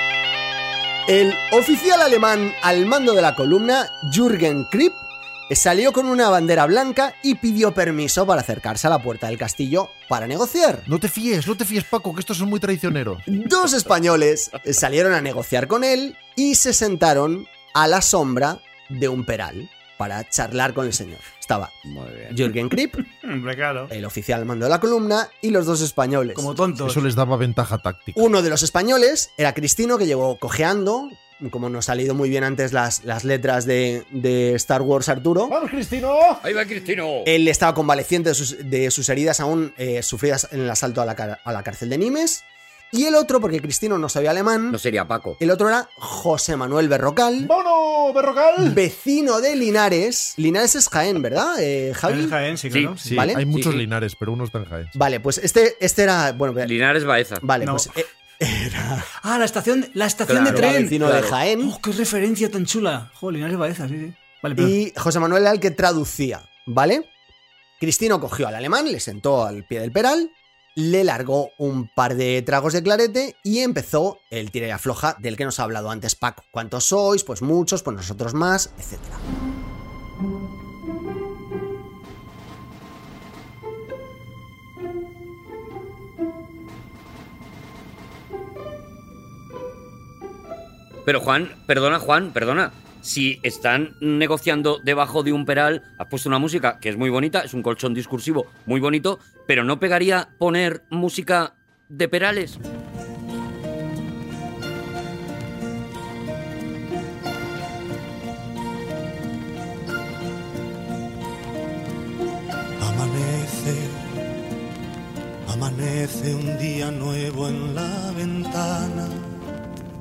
El oficial alemán al mando de la columna, Jürgen Kripp, salió con una bandera blanca y pidió permiso para acercarse a la puerta del castillo para negociar. No te fíes, no te fíes, Paco, que estos son muy traicioneros. Dos españoles salieron a negociar con él y se sentaron a la sombra de un peral para charlar con el señor. Estaba Muy bien. Jürgen Kripp, Hombre, claro. el oficial al mando de la columna, y los dos Uh, españoles. Como tontos. Eso les daba ventaja táctica. Uno de los españoles era Cristino, que llegó cojeando. Como nos ha leído muy bien antes las, las letras de, de Star Wars Arturo. ¡Vamos, Cristino! Ahí va Cristino. Él estaba convaleciente de sus, de sus heridas aún eh, sufridas en el asalto a la, car- a la cárcel de Nimes. Y el otro, porque Cristino no sabía alemán, No sería Paco. el otro era José Manuel Berrocal. ¡Mono, Berrocal! vecino de Linares. Linares es Jaén, ¿verdad, eh, Javi? ¿Eres Jaén, sí, claro. Sí, ¿Vale? hay muchos sí. linares, pero uno está en Jaén. Vale, pues este, este era. Bueno, ve- Linares Baeza. vale, No. pues. eh, Ah, la estación, la estación Claro, de era tren. vecino claro. de Jaén. Oh, qué referencia tan chula. Jolín, Linares Baeza, sí, sí. Vale, pero. Y José Manuel era el que traducía, ¿vale? Cristino cogió al alemán, le sentó al pie del peral, le largó un par de tragos de clarete y empezó el tira y afloja del que nos ha hablado antes Paco. ¿Cuántos sois? Pues muchos, pues nosotros más, etcétera. Pero Juan, perdona, Juan, perdona. Si están negociando debajo de un peral, has puesto una música que es muy bonita, es un colchón discursivo muy bonito, pero no pegaría poner música de perales. Amanece, amanece un día nuevo en la ventana.